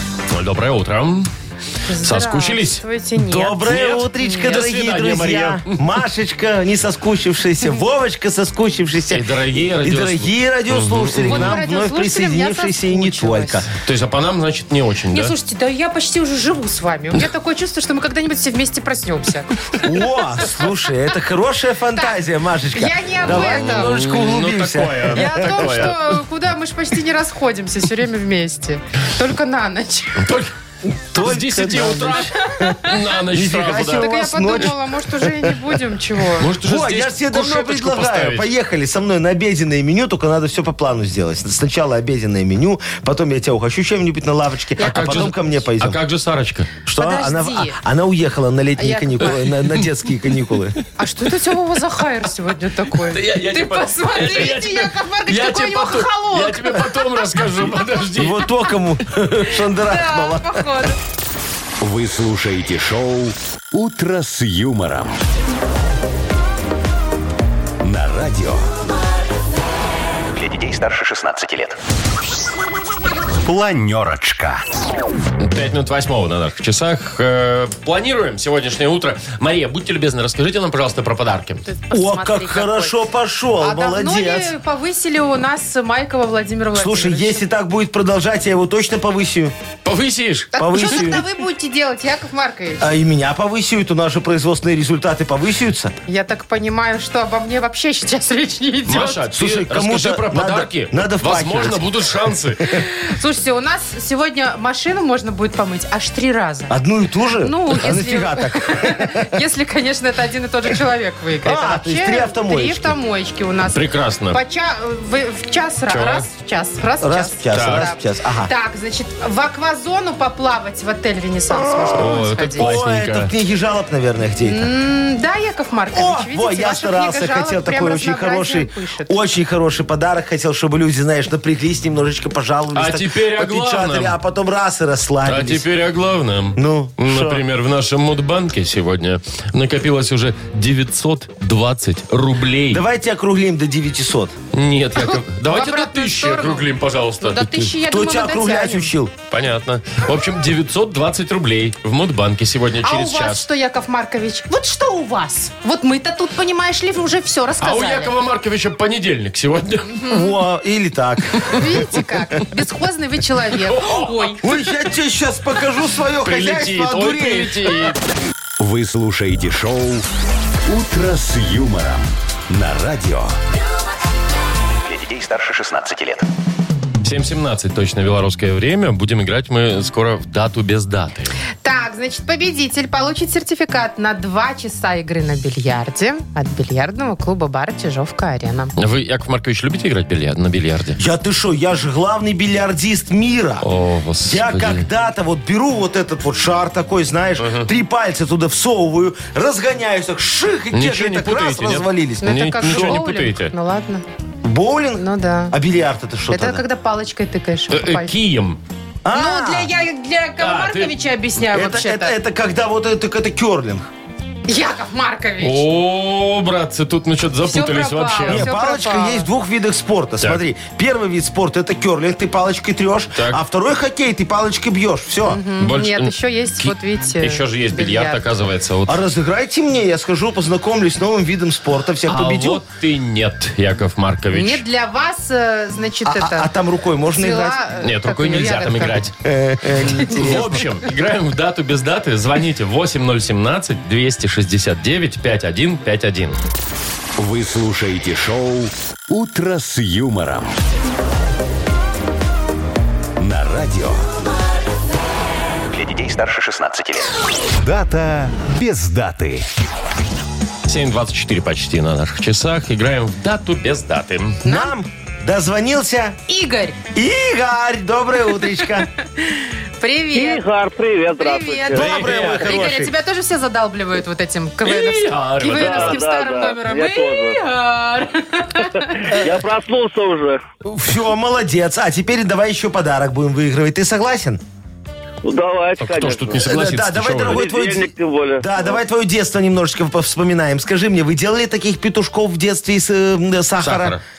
Ну, Доброе утро. Соскучились? Здравствуйте, нет. Доброе Нет. утречко, До дорогие свидания, друзья. Машечка, не соскучившаяся, Вовочка, соскучившийся. И дорогие И радиослу- дорогие радиослушатели, Вот к нам по вновь радиослушателям я присоединившиеся и не соскучилась. только. То есть, а по нам, значит, не очень, Не, да? слушайте, да я почти уже живу с вами. У меня такое чувство, что мы когда-нибудь все вместе проснемся. О, слушай, это хорошая фантазия, Машечка. я не об Давай этом. немножечко углубимся. Ну, такое. Я о том, такое. что куда мы ж почти не расходимся все время вместе. Только на ночь. Только Только с 10 на утра на ночь Нифига сразу, да. себе. Так я вас ночь. подумала, может, уже и не будем чего. Может, уже О, здесь я же тебе давно кушеточку предлагаю. поставить? Поехали со мной на обеденное меню, только надо все по плану сделать. Сначала обеденное меню, потом я тебя ухожу чем-нибудь на лавочке, а, как же- потом ко мне пойдем. А как же Сарочка? Что? Подожди. Она, а- она уехала на летние Я- каникулы, на, на детские каникулы. А что это Тёма за хайр сегодня такой? я- я Ты тебе по- я посмотрите, тебе- Яков Маркович, какой у него потом, я хохолок. тебе потом расскажу, подожди. Вот то, кому Да, шандарахнула. походу. Вы слушаете шоу «Утро с юмором». На радио. Для детей старше 16 лет. Планерочка. Пять минут восьмого на наших часах. Э, Планируем сегодняшнее утро. Мария, будьте любезны, расскажите нам, пожалуйста, про подарки. О, Посмотри, как какой. хорошо пошел, А давно молодец. ли повысили у нас Майкова Владимира Владимировича? Слушай, если так будет продолжать, я его точно повысию. Повысишь? Так что тогда Повысию. вы будете делать, Яков Маркович? А и меня повысят, у наши производственные результаты повысятся. Я так понимаю, что обо мне вообще сейчас речь не идет. Маша, Слушай, ты расскажи кому-то про надо- подарки. надо Возможно, впахивать. будут шансы. Слушайте, у нас сегодня машину можно будет помыть аж три раза. Одну и ту же? Ну, а если- нафига так? Если, конечно, это один и тот же человек выиграет. А, то есть вообще три автомоечки. Три автомоечки у нас. Прекрасно. По ча- в, в час, ра- Чего? раз в час, раз в Раз час. в час, Да. раз в час. Ага. Так, значит, в аквазону поплавать в отель «Ренессанс» можно О, будет это сходить. класс. О, Классненько. это книги жалоб, наверное, где-то. М, Да, Яков Маркович, О, видите, во, я ваша старался, книга жалоб хотел прям такой очень разнообразием хороший, пышет. очень хороший подарок, хотел, чтобы люди, знаешь, напряглись немножечко, пожаловались, А так теперь о попечатали, главном. а потом раз и А расслабились. теперь о главном. Ну, Например, в нашем Мудбанке сегодня накопилось уже 920 рублей. Давайте округлим до 900. Нет, Яков, давайте до обратную тысячи сторону. округлим, пожалуйста. Ну, до тысячи, я Кто думаю, тебя мы округлять дотянем. учил? Понятно. В общем, 920 рублей в Мудбанке сегодня А у через вас час. что, Яков Маркович? Вот что у вас? Вот мы-то тут, понимаешь ли, уже все А рассказали. у Якова Марковича понедельник сегодня. Во, или так. Видите как? Бесхозный вы человек. Ой. Ой, я тебе сейчас покажу свое Прилетит, хозяйство, ой, одуреешь. прилетит. Вы слушаете шоу «Утро с юмором» на радио. Для детей старше 16 лет. 7.17 точно белорусское время. Будем играть мы скоро в дату без даты. Так, значит, победитель получит сертификат на два часа игры на бильярде от бильярдного клуба бара «Чижовка-арена». Вы, Яков Маркович, любите играть в бильярд- на бильярде? Я ты шо, я же главный бильярдист мира. О, господи. Я когда-то вот беру вот этот вот шар такой, знаешь, три пальца туда всовываю, разгоняюсь, так ших, и те Ничего же не так раз путаете, нет? развалились. Ну, Ни- ничего не боулинг. путаете. Ну ладно, Боулинг? ну да. А бильярд это что Это тогда? когда палочкой тыкаешь. Э, по э, пальцу. Кием. А, Ну, для, я, для Якова А, ты- Марковича объясняю это, вообще-то. это- это когда вот это, это керлинг. Яков Маркович! О, братцы, тут мы что-то запутались пропало. вообще. Не, Всё палочка пропало. есть в двух видах спорта. Смотри, первый вид спорта это керлинг, ты палочкой трешь, Так. а второй хоккей, ты палочкой бьешь. Все. Больше- Нет, еще есть, Ки- вот видите, Еще же есть бильярд, бильярд. оказывается. Вот. А разыграйте мне, я схожу, познакомлюсь с новым видом спорта, всех А победил. вот ты нет, Яков Маркович. Не для вас, э, значит, А, это... а там рукой можно взяла, играть? э, Нет, как рукой ее, нельзя там играть. ягодка. В общем, играем в дату без даты. Звоните 8017-269-5151. Вы слушаете шоу «Утро с юмором» на радио. Для детей старше 16 лет. Дата без даты. 7.24 почти на наших часах. Играем в дату без даты. Нам дозвонился Игорь, Игорь. Доброе утречко. Привет. Игорь, привет, здравствуйте. Привет. Доброе, мой Игорь, а хороший. тебя тоже все задалбливают вот этим Игорь, КВНовским КВНовским да, да, старым да, номером. я Игорь. Я проснулся уже. Все, молодец. А теперь давай еще подарок будем выигрывать. Ты согласен? Ну, давайте, А кто ж конечно. тут не согласится? Да, Ты давай, чего вы? дорогой, твой... Понедельник, тем более. Да, давай твое детство немножечко вспоминаем. Скажи мне, вы делали таких петушков в детстве из э, м, сахара? Сахара.